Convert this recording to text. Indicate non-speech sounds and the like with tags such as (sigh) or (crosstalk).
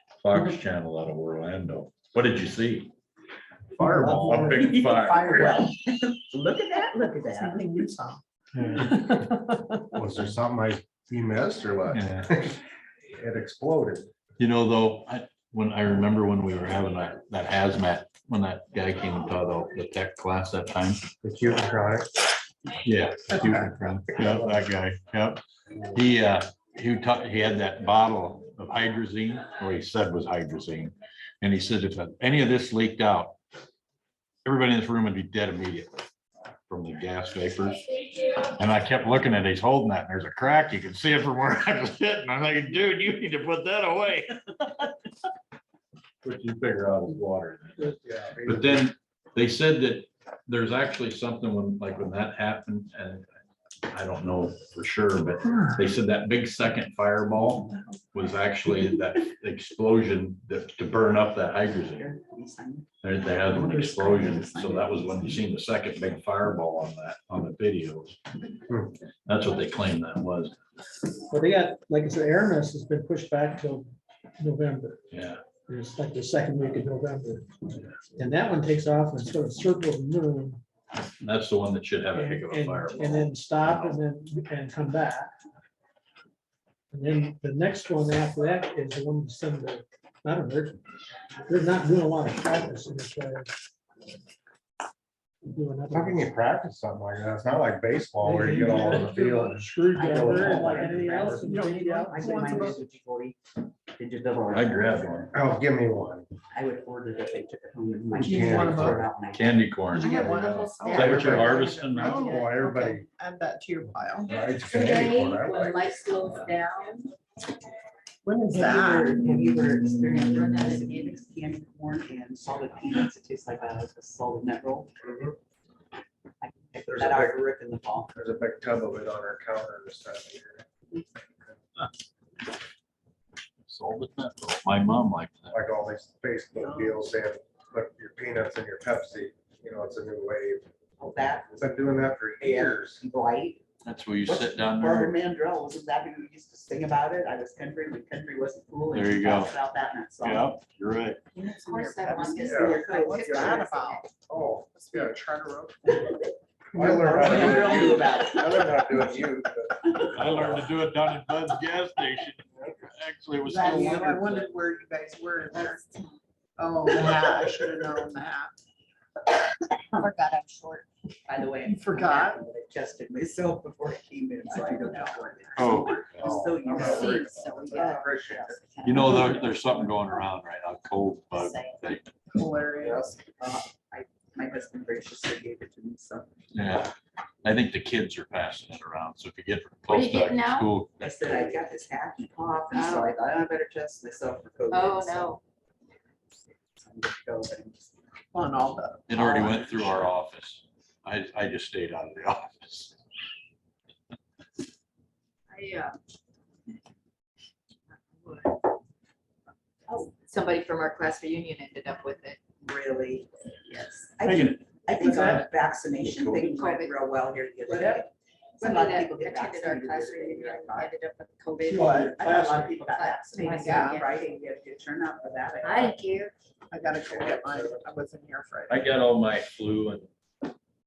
Fox Channel out of Orlando. What did you see? Fireball. A big fire. (laughs) Firewell. Look at that, look at that. Something you saw. Was there something I, we missed or what? Yeah. It exploded. You know, though, I, when I remember when we were having that, that hazmat, when that guy came and taught the- the tech class that time. The Cuban chronic. Yeah. he was a friend. Yeah, that guy, yep. He, uh, he taught, he had that bottle of hydrazine, or he said was hydrazine. And he said if any of this leaked out, everybody in this room would be dead immediately from the gas vapors. And I kept looking at, it, he's holding that, and there's a crack, you can see it from where I was sitting. I'm like, dude, you need to put that away. What you figure out is water. But then they said that there's actually something when, like when that happened and I don't know for sure, but they said that big second fireball was actually that explosion that to burn up that hydrogen. They they had an explosion, so that was when you seen the second big fireball on that, on the videos. Hmm. That's what they claimed that was, But they got, like I said, Aramis has been pushed back till November, yeah. it's like the second week of November. And that one takes off and sort of circles the moon That's the one that should have a heck and, of a and- and fireball. then stop and then, and come back. And then the next one after that is the one that's in the, I don't know, they're, they're not doing a lot of practice in this way. Doing How can nothing. you practice something like that? It's not like baseball where you get all on the field. and Screwdriver, and like anything else. and You don't need change one. out. I think mine was a G40. It just doesn't work. I grabbed one, Oh, give me one. I would order it if they took it home. I need one of those. candy corn. Did you get one of those? Is that what you're harvesting now? Oh, boy, everybody. Add that to your pile. rides candy Today, corn. I when like life slows down, When is Have that? you ever- have you ever experienced run out of mixed canned corn and salted peanuts? It tastes like a a salted nut roll. I picked There's That a I big- rip in the fall. Mhm. There's a big tub of it on our counter this time of year. Sold it that, my mom liked that. Like all these Facebook deals saying, put your peanuts in your Pepsi. You know, it's a new wave. Oh, that It's been doing that for years. blight. That's where you What's- sit down Barbara there. Mandrell, wasn't that who used to sing about it? I was country, when country wasn't cool. and There she you go. talks About that in that song. Yeah, you're right. of course, that one is. Yeah. What's that about? Oh, Must be a charter oak. (laughs) (laughs) I learned how Barbara Mandrell to do knew it. about it. I learned how to do it, you. I learned to do it down at Bud's gas station. Actually, it was That still is, I winter. wondered where you guys were in there. Oh, yeah, I should have known that. Forgot I'm short. By the way. You I forgot? Adjusted myself before I came in, so I don't know. where it is. Oh. I'm so Oh, I'm used not to worried it. Seems about so, it. yeah. Appreciate it. You know, there, there's something going around right now, cold bug. Same. thing. Hilarious. Uh, I- My husband graciously gave it to me, so Yeah, I think the kids are passing it around, so if you get close getting to now? school. I said I got this hacky cough, and so I thought "Oh, I better test myself for COVID. Oh, so no. I'm gonna go, but I'm just- On all the. It already went through our office. I, I just stayed out of the (laughs) office. I, uh, oh, Somebody from our class reunion ended up with it. Really, yes. I think, Megan, I think What's our that? vaccination thing went COVID. real well here the other What? day. A lot Somebody of that people get attended our vaccinated class this reunion year, I thought. ended up with COVID. What? I know a lot of people got vaccinated, My yeah, God. right, and you had a good turnout for that. I didn't care. I gotta go get mine. I wasn't here Friday. I got all my flu and